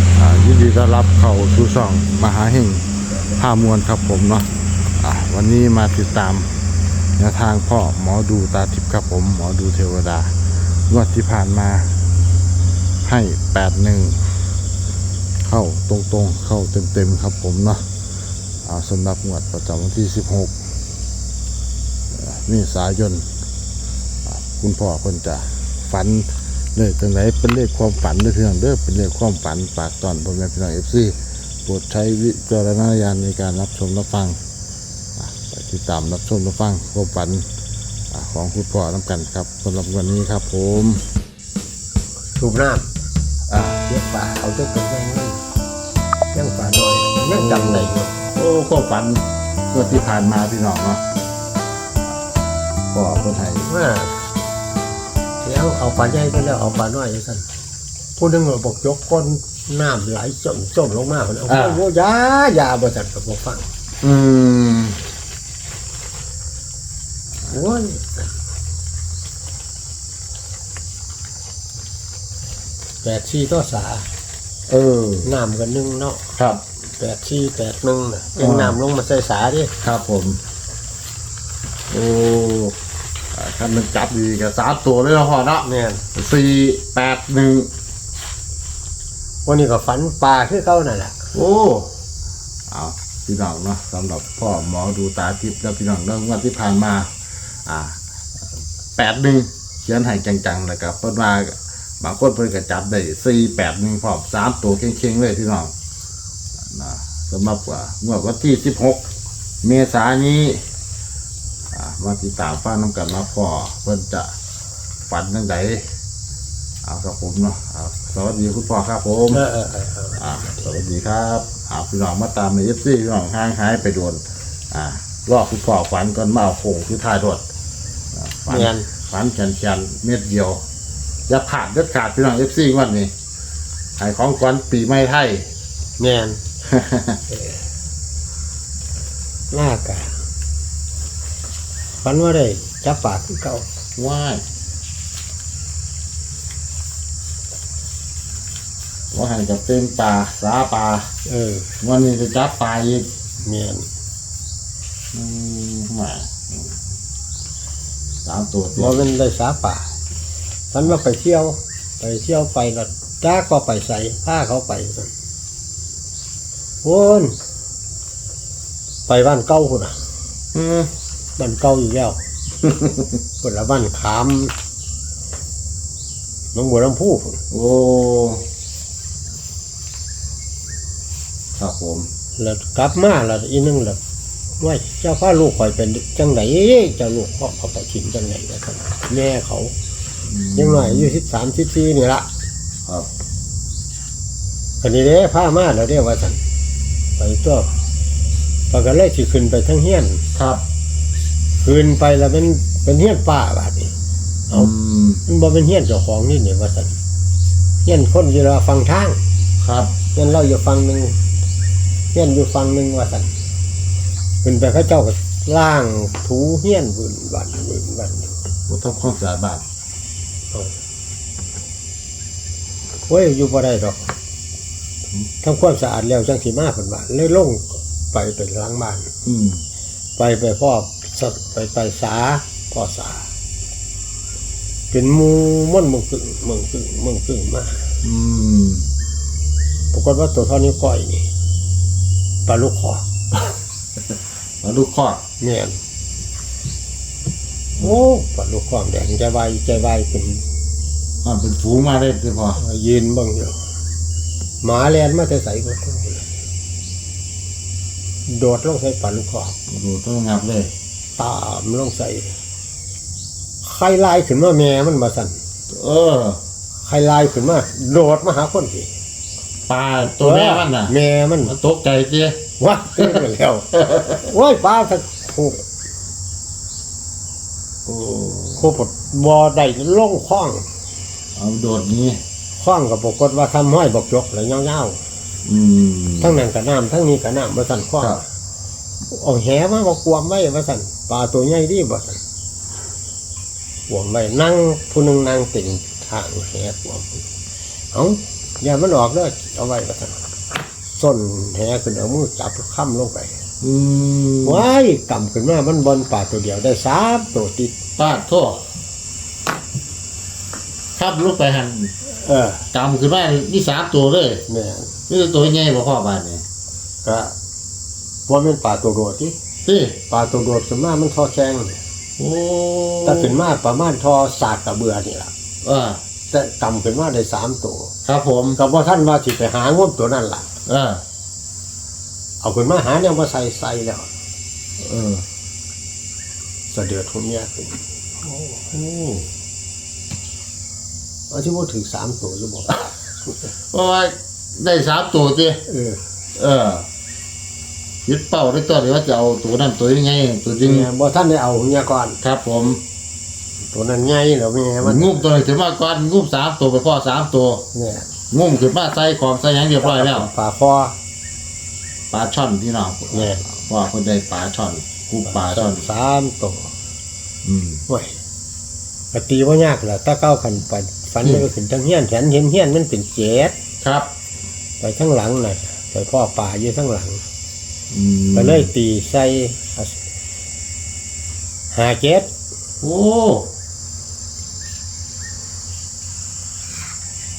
ยินดีต้อนรับเข้าสู่ช่องมหาเฮงผ้ามวลครับผมเนาะอ่าวันนี้มาติดตามแนวทางพ่อหมอดูตาทิพย์ครับผม หมอดูเทวดางวดที่ผ่านมาให้แปดหนึ่งเข้าตรงๆ เข้าเต็มๆครับผมเนาะอ่าสำหรับงวดประจำวันที่ 16เมษายน คุณพ่อเพิ่นจะฝัน เลยจังไหนเป็นเลขความฝันเด้อพี่น้องเด้อเป็นเลขความฝันปากตอนพ่อแม่พี่น้องเอฟซีโปรดใช้วิจารณญาณในการรับชมรับฟังอะไปติดตามรับชมรับฟังความฝันอะของคุณพ่อน้ำกันครับสำหรับวันนี้ครับผมสูบน้อะำเยอะป่าเอาเจ้าเป็นแม่งนี่ยังป่าหน่อยยังจำได้อยู่โอ้ความฝันเมื่อที่ผ่านมาพี่น้องเนาะพ่อคนไทย ว่า แล้วเอาป่าใหญ่ไปแล้วเอาป่าน้อยไปสั่นผู้หนึงเราบอกยกก้นน้ำไหลจมจมลงมาคนเอาโอ้โหยายาบริษัทกับบอกฟัง อืมโอ้ยแปดสี่ต่อสา เออ น้ำกันหนึ่งเนาะ ครับ แปดสี่แปดหนึ่งน่ะเป็นอ๋อน้ำลงมาใส่สาดิ ครับผม โอ้ อ่าคันมันจับดีกับสามตัวเลยนะพ่อเนาะเนี่ยสี่แปดหนึ่งวันนี้ก็ฝันปลาคือเขานั่นแหละโอ้เอาพี่น้องเนาะสำหรับพ่อหมอดูตาทิพย์แล้วพี่น้องเรื่องวันที่ผ่านมา อ่าแปดหนึ่งเขียนให้จังๆเลยครับเพิ่นมาบางคนเพิ่นก็จับได้สี่แปดหนึ่งพร้อมสามตัวเข่งๆเลยพี่น้องนะสำหรับว่างวดวันที่สิบหกเมษายนนี้อ่า มาติดตามฟังน้ำกันมาพ่อเพิ่นจะฝันจังไดเอาครับผมเนาะเอาสวัสดีคุณพ่อครับผมเออเออเออเอออ่าสวัสดีครับอ่าพี่น้องมาตามในเอฟซีพี่น้องห่างหายไปโดนอ่ารอบคุณพ่อฝันก่อนมาเอาโค้งคือท้ายรถอ่าฝันเนียนฝันแขนๆเม็ดเดียว อย่าขาดเด็ดขาดพี่น้องเอฟซีวันนี้ให้ของขวัญปีใหม่ไทยแม่นหน้ากะ ฝันว่าได้จับปลาคือเก่าว้ายว่าให้จะเป็นปลาสาปลาเออวันนี้จะจับปลาอีกแม่นอืมแหมาสามตัวเต็ว่ามมันได้สาป่าฝันว่าไปเที่ยว ไปเที่ยวไปแล้วจ้าก็ไปใส่ผ้าเขาไปสั่นโวนไปบ้านเก่าคุณอะ อืม บ้านเก่าอยู่แล้วคนละบ้านขามหน้องบัวลำพูพุ่นโอ้ ครับผม แล้วกลับมาแล้วอีนึงแล้วว่าเจ้าพ่อลูกข่อยเป็นจังไหนเจ้าลูกพ่อเขาไปชิมจังไหนนะครับแม่เขายังหน่อยอายุสิบสามสิบสี่นี่ละครับคนนี้เด้ผ้ามาแล้วเด้ว่าสันไปตัวปกติเลยสิขึ้นไปทั้งเฮียน ครับ ขึ้นไปแล้วเป็นเป็นเฮียนป้าบาดนี้เอาอืมมันบ่เป็นเฮียนเจ้าของนี่เนี่ยว่าสันเฮียนคนอยู่ละฟังทางครับเฮียนเราอยู่ฟังหนึ่งเฮียนอยู่ฟังหนึ่งว่าสันขึ้นไปเขาเจ้าก็ล่างถูเฮียนวุ่นวันวุ่นวันอยู่ผมทำความสะอาดบ้านโอ้ยอยู่บ่ได้ดอกทำความสะอาดแล้วจังสีมาเพิ่นว่าเลยลงไปเป็นหล้างบ้านอืมไปไปพ่อ สดไปไปสาพ่อสา เป็นหมูม่อนเมึงกึ่งเมึงกึ่งเมึงกึ่งมาอืมปรากฏว่าตัวเท่านี้วก้อยนี่ปลาลูกคอมาดูข้อเมียนโอ้ปลาลูกคอแดงใจวายใจวายเป็นมันเป็นฝูงมาได้สิพอยืนเบังอยู่หมาแลนมาแต่ใส่ก็ต้องโดดลงใส่ปลาลูกคอ ดูต้องงับเลย ตามลงใส่ใครลายขึ้นมาแม่มันมาสั่นเออใครลายขึ้นมาโดดมาหาคนพี่ปลาตัวแม่มันน่ะแม่มันมันตกใจเจี๊ยวัดเกินไปแล้วโอ้ยป้าสักโคโอ้โคปดบอได้ล่องคล้อง เอาโดดนี้คล้องกับปรากฏว่าทำห้อยบอกจกแล้วเงาอืมๆทั้งนั้นกับน้ำทั้งนี้กับน้ำมาสั่นคล้องครับเอาแหมาบอกกวมไว้มาสั่น ปลาตัวใหญ่ดีบ่สั่นกวมไว้นั่งผู้หนึงนั่งติ่งททางแหกหัวมันเอาอย่ามันออกเด้อเอาไว้ก็ท่านส้นแหขึ้นเอามือจับค้ำลงไปอืมว้ายกำขึ้นมามันบอลป่าตัวเดียวได้สามตัวติดปาดโทษครับลูกไปหันเออกำขึ้นมานี่สามตัวเลยแม่นนี่ตัวใหญ่บ่พ่อบ้านนี่ก็ว่าเป็นป่าตัวโดดที่ ที่ป่าตัวโดดขึ้นมามันทอแข้งโอ้ถ้าขึ้นมาประมาณทอสากกระเบือนี่ล่ะเออแต่กำขึ้นมาได้สามตัวครับ ผมกับว่าท่านว่าสิไปหางวบตัวนั่นล่ะ เออเอาขึ้นมาหาเนี่ยมาใส่ใส่แล้วเออสะเดือดทุ่มเนี่ยขึ้นโอ้เอาที่ว่าถึงสามตัวจะบอกเพราะว่าได้สามตัวจีเออ เออ ยึดเป้าได้ตัวเดียวว่าจะเอาตัวนั้นตัวยังไงตัวจริงเนี่ยบ่ท่านได้เอาเนี่ยก่อน ครับ ผมตัวนั้นไงเหรอแม่มัมันนงุ้มตัวไหนถึงมาก่อนงุ้มสามตัวไปพ่อสามตัว เนี่ยงุ้มขึ้นมาใส่ของใส่หยังเรียบร้อยแล้วปลาคอปลาช่อนพี่น้องเนี่ยว่าคนได้ปลาช่อนกูปลาช่อนสามตัวอืมโอ้ยปตีว่ายากแหละถ้าเก้าขันไปฟันอืมมันก็ขึ้นทั้งเฮี้ยนแขนเห็นเฮี้ยนมันเป็นเจ็ดครับ ไปทั้งหลังน่ะไปพ่อป่าอยู่ทั้งหลัง อืมก็เลยตีใส่หาเจ็ดโอ้